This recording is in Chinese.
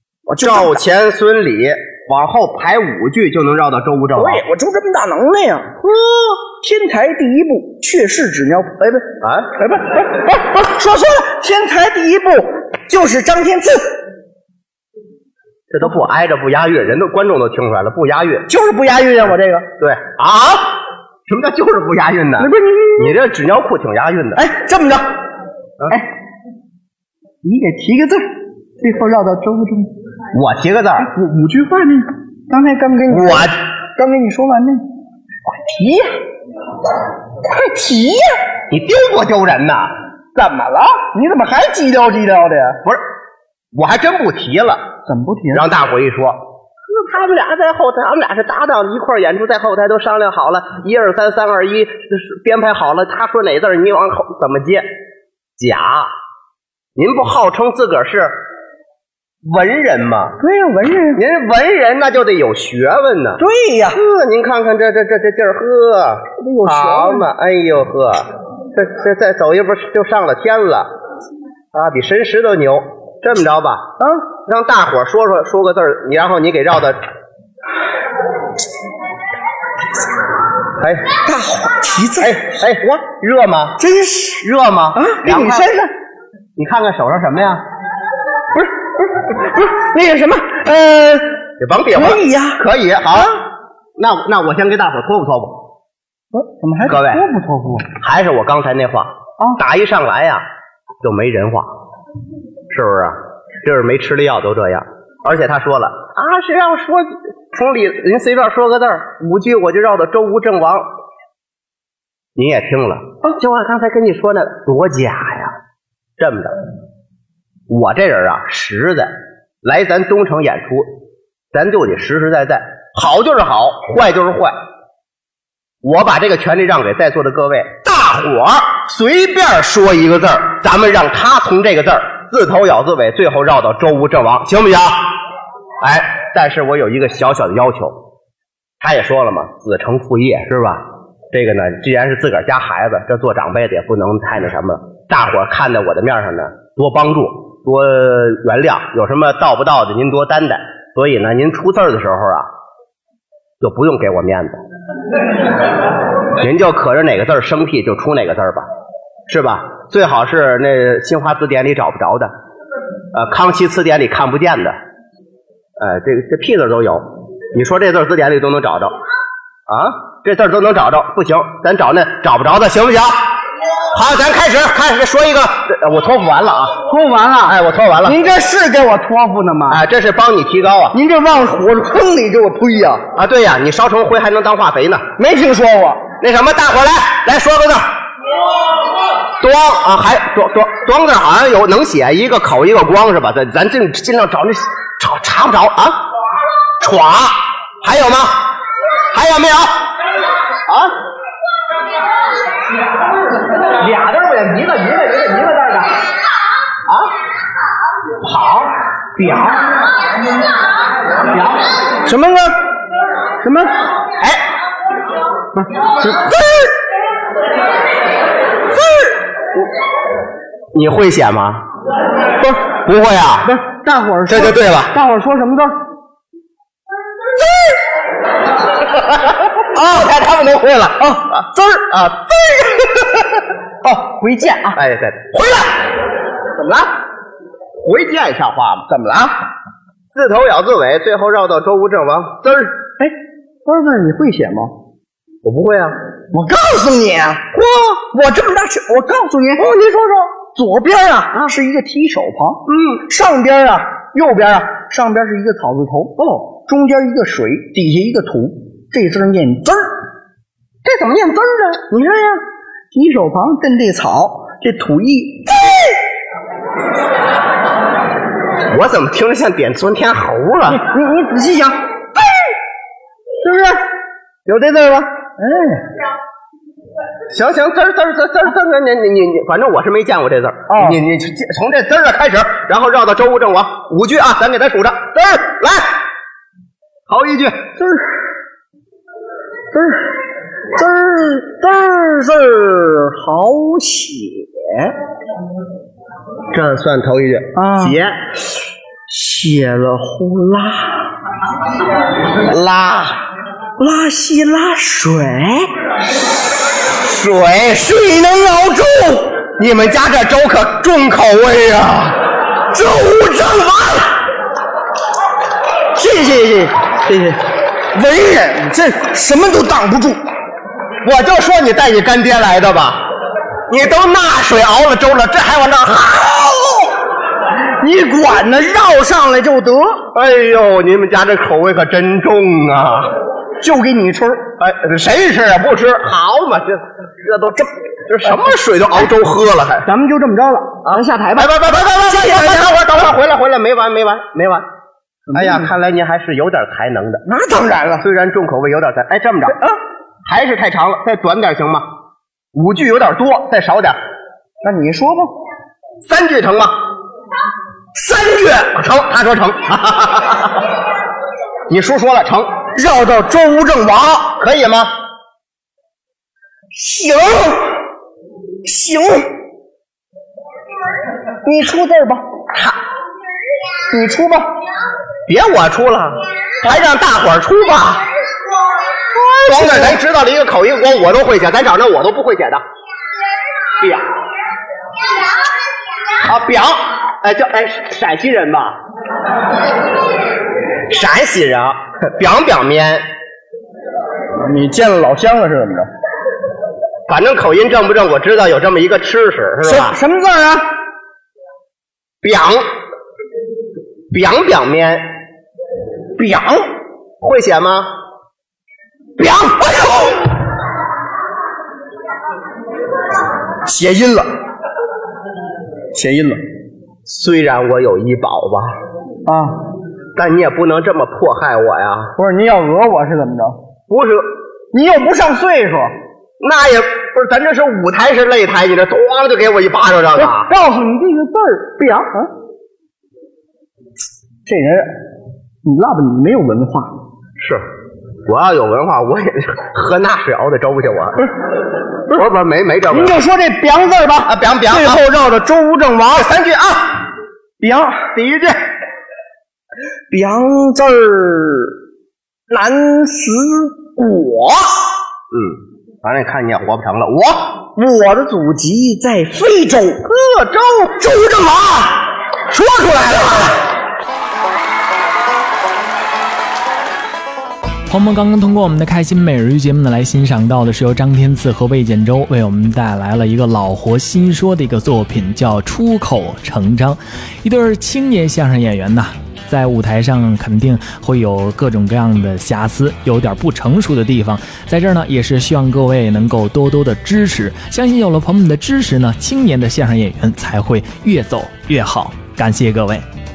我就这么赵大钱孙李，往后排五句就能绕到周吴郑王。对，哎我就这么大能耐呀、呵，天台第一步，雀氏纸尿哎不啊，哎不哎不不说错了，天台第一步就是张天赐，这都不挨着不押韵，人都观众都听出来了，不押韵。就是不押韵啊，我这个对啊，什么叫就是不押韵呢？不是你你你这纸尿裤挺押韵的。哎，这么着，哎，你给提个字儿，最后绕到周正。我提个字儿，五五句话呢？刚才刚跟你我刚跟你说完呢，快提呀，快提呀！你丢不丢人呐？怎么了？你怎么还急撩急撩的呀？不是，我还真不提了，怎么不提？让大伙一说。他们俩在后台，他们俩是搭档，一块儿演出，在后台都商量好了，一二三，三二一，编排好了。他说哪字儿，你往后怎么接？甲，您不号称自个儿是文人嘛，对呀、文人，您文人那就得有学问呢。对呀、呵，您看看这这这这地儿，呵，有学好问嘛，哎呦呵，这这再走一步就上了天了，啊，比神石都牛。这么着吧，啊，让大伙儿说说说个字儿，你然后你给绕的，哎大伙儿提字儿哎哎，我热吗？啊真是热吗？啊， 给凉你快身上你看看手上什么呀？不是不是那个什么呃，你甭比划了，可以啊呀可以，好。那那我先给大伙儿托付托付。我怎么还各位托不托付？还是我刚才那话啊，打一上来呀就没人话，是不是？这是没吃的药都这样。而且他说了啊，谁让我说从里您随便说个字儿五句我就绕到周吴郑王，您也听了，就按刚才跟你说那多假呀！这么着，我这人啊实在，来咱东城演出，咱就得实实在在，好就是好，坏就是坏。我把这个权利让给在座的各位，大伙儿随便说一个字儿，咱们让他从这个字儿自头咬自尾，最后绕到周吴郑王，行不行？哎，但是我有一个小小的要求，他也说了嘛，子承父业是吧？这个呢，既然是自个儿家孩子，这做长辈的也不能太那什么。大伙儿看在我的面上呢，多帮助，多原谅，有什么到不到的您多担待。所以呢，您出字儿的时候啊，就不用给我面子，您就可着哪个字儿生僻就出哪个字儿吧，是吧？最好是那新华字典里找不着的，呃，康熙词典里看不见的，呃，这个这屁字儿都有。你说这字儿字典里都能找着啊？这字儿都能找着，不行，咱找那找不着的，行不行？好，咱开始，开始说一个，呃我托付完了啊，托付完了，哎，我托完了，您这是给我托付呢吗？啊，这是帮你提高啊，您这往火坑里给我推呀、啊，对呀，你烧成灰还能当化肥呢。没听说过。那什么，大伙儿来来说个字儿。光啊，还装装装字儿好像有能写一个口一个光是吧？咱咱尽尽量找那找查不着啊。歘，还有吗？还有没有？啊？俩字儿呗，一个一个一个一个字的。啊？跑表表什么个什么？哎。这字儿你会写吗？不是不会啊不，是，大伙儿说这就对了。大伙儿说什么字儿？哦，他他们都会了。哦，滋儿啊，滋儿。 哦，回见啊！哎，对，回来。怎么了？回见像话吗？怎么了？自头咬自尾，最后绕到周吴郑王，滋儿。哎，官字儿你会写吗？我不会啊。我告诉你，啊嚯，我这么大是，我告诉你，哦，您说说，左边啊是一个提手旁，嗯，上边啊，右边啊，上边是一个草字头，哦，中间一个水，底下一个土，这字儿念滋儿，这怎么念滋儿啊？你看呀，提手旁蹬这草，这土一，我怎么听着像点钻天猴啊 了？你你仔细想，滋儿是不是有这字儿吧？哎。行行，滋儿滋儿滋儿滋儿滋儿，你你你你，反正我是没见过这字儿。哦你你从这滋儿这开始，然后绕到周吴郑王五句啊，咱给他数着，滋儿来，头一句，滋儿，滋儿，滋儿，滋儿，滋儿，好写这算头一句啊写写了呼啦拉拉稀拉水，水，水能熬粥。你们家这粥可重口味啊呀、周吴郑王，谢谢谢谢谢谢，文人这什么都挡不住，我就说你带你干爹来的吧，你都纳水熬了粥了，这还往那儿好？你管呢，绕上来就得，哎呦，你们家这口味可真重啊！就给你吃。哎，谁吃啊？不吃，好嘛，这这都这这什么水都熬粥喝了还？咱们就这么着了，咱下台吧哎，。别别别别别别！等会儿等会儿回来回来，没完没完没完！哎呀，看来您还是有点才能的。那当然了，虽然重口味有点儿哎，这么着啊，还是太长了，再短点儿行吗？五句有点多，再少点儿，那你说吧。三句成吗？三句成，他说成。 你叔说了成，绕到周吴郑王，可以吗？行行，你出字儿吧，你出吧，别我出了，还让大伙儿出吧。光那咱知道了一个口一个光，我都会写，咱找那我都不会写的。表啊表，哎叫哎陕西人吧，陕西人，啊表表面，你见了老乡了是怎么着？反正口音正不正，我知道有这么一个吃食是吧什？什么字儿啊？表表表面，表会写吗？表，哎呦！谐音了，谐音了虽然我有医保吧，啊！但你也不能这么迫害我呀。不是你要讹我是怎么着？不是，你又不上岁数，那也不是，咱这是舞台是擂台，你这咣就给我一巴掌，啊这我个告诉你这个字儿不啊！这人，你落吧，你没有文化。是。我要有文化，我也喝那水熬的粥去，我不是不是没没这您文化就说这“表”字儿吧，啊，表表最啊，后绕着周吴郑王三句啊， “表第一句表”字儿难死我，嗯，完了看你也活不成了，我我的祖籍在非洲，各州周吴郑王。啊说出来了，朋友们刚刚通过我们的开心每日鱼节目呢，来欣赏到的是由张天赐和魏建州为我们带来了一个老活新说的一个作品，叫《出口成章》。一对儿青年相声演员呐，在舞台上肯定会有各种各样的瑕疵，有点不成熟的地方，在这儿呢，也是希望各位能够多多的支持。相信有了朋友们的支持呢，青年的相声演员才会越走越好。感谢各位。